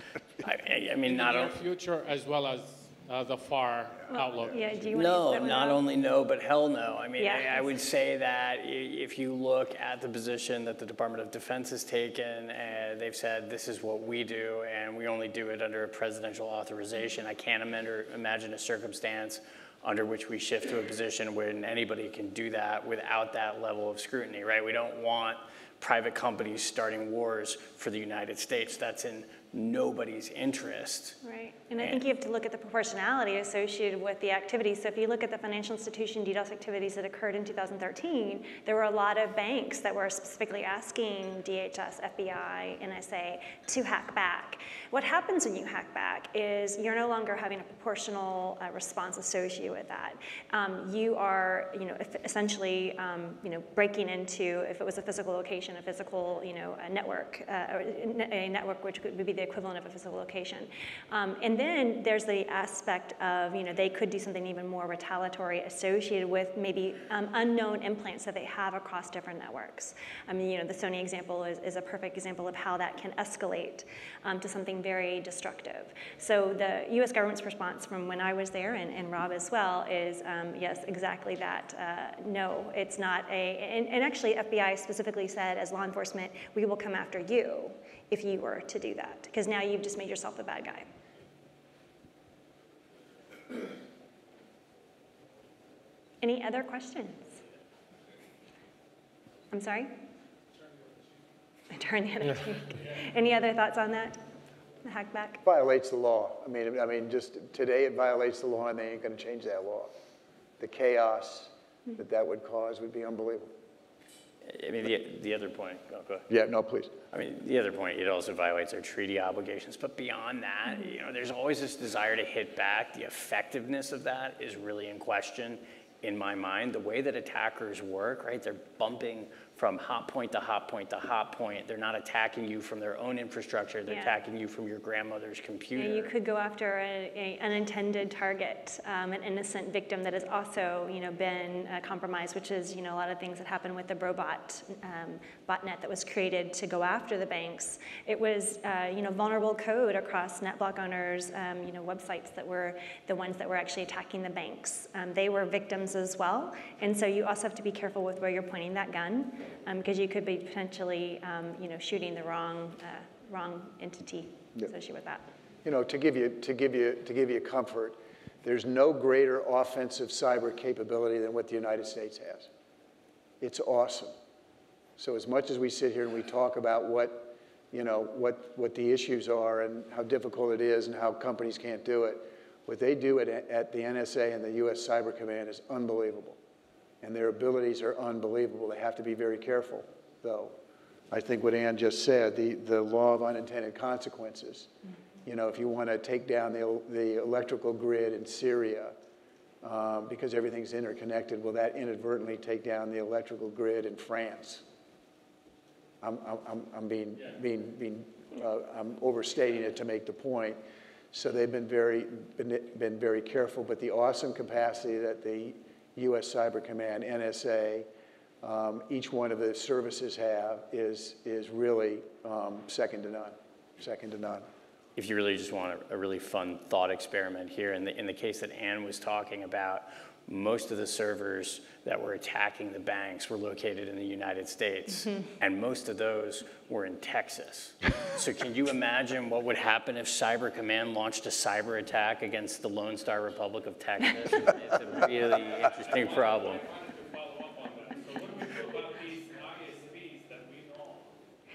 I, I mean, in the not near only. future as well as uh, the far outlook? Yeah, do you No, not only no, but hell no. I mean, Yeah. I, I would say that if you look at the position that the Department of Defense has taken, and they've said this is what we do, and we only do it under a presidential authorization. I can't imagine a circumstance under which we shift to a position when anybody can do that without that level of scrutiny, right? We don't want private companies starting wars for the United States. That's in nobody's interest. Right, and I think you have to look at the proportionality associated with the activities. So if you look at the financial institution DDoS activities that occurred in 2013, there were a lot of banks that were specifically asking DHS, FBI, NSA to hack back. What happens when you hack back is you're no longer having a proportional uh, response associated with that. Um, you are, you know, essentially, um, you know, breaking into, if it was a physical location, a physical, you know, a network, uh, a network which could be the equivalent of a physical location. Um, and then there's the aspect of, you know, they could do something even more retaliatory associated with maybe um, unknown implants that they have across different networks. I mean, you know, the Sony example is, is a perfect example of how that can escalate um, to something very destructive. So the U.S. government's response from when I was there, and, and Rob as well, is um, yes, exactly that. Uh, no, it's not a, and, and actually FBI specifically said as law enforcement, we will come after you if you were to do that, because now you've just made yourself the bad guy. Any other questions? I'm sorry? Turn the other cheek. Any other thoughts on that? The hackback? Violates the law. I mean, I mean, just today it violates the law and they ain't gonna change that law. The chaos hmm. that that would cause would be unbelievable. I mean, the, the other point, oh, go ahead. Yeah, no, please. I mean, the other point, it also violates our treaty obligations. But beyond that, mm-hmm. you know, there's always this desire to hit back. The effectiveness of that is really in question in my mind. The way that attackers work, right? They're bumping from hop point to hop point to hop point. They're not attacking you from their own infrastructure. They're Yeah. attacking you from your grandmother's computer. Yeah, you could go after a, a unintended target, um, an innocent victim that has also, you know, been uh, compromised, which is, you know, a lot of things that happened with the Brobot um, botnet that was created to go after the banks. It was, uh, you know, vulnerable code across NetBlock owners, um, you know, websites that were the ones that were actually attacking the banks. Um, they were victims as well, and so you also have to be careful with where you're pointing that gun, because you could be potentially, um, you know, shooting the wrong, uh, wrong entity Yep. associated with that. You know, to give you, to give you, to give you comfort, there's no greater offensive cyber capability than what the United States has. It's awesome. So as much as we sit here and we talk about what, you know, what, what the issues are and how difficult it is and how companies can't do it, what they do at, at the NSA and the U.S. Cyber Command is unbelievable. And their abilities are unbelievable. They have to be very careful, though. I think what Ann just said, the, the law of unintended consequences. You know, if you want to take down the, the electrical grid in Syria, um, because everything's interconnected, will that inadvertently take down the electrical grid in France? I'm, I'm- I'm, being, being, being, uh, I'm overstating it to make the point. So they've been very, been, been very careful, but the awesome capacity that the U.S. Cyber Command, NSA, um, each one of the services have is, is really um, second to none, second to none. if you really just want a, a really fun thought experiment here, in the, in the case that Anne was talking about, most of the servers that were attacking the banks were located in the United States, mm-hmm. and most of those were in Texas. so can you imagine what would happen if Cyber Command launched a cyber attack against the Lone Star Republic of Texas? it's a really interesting problem.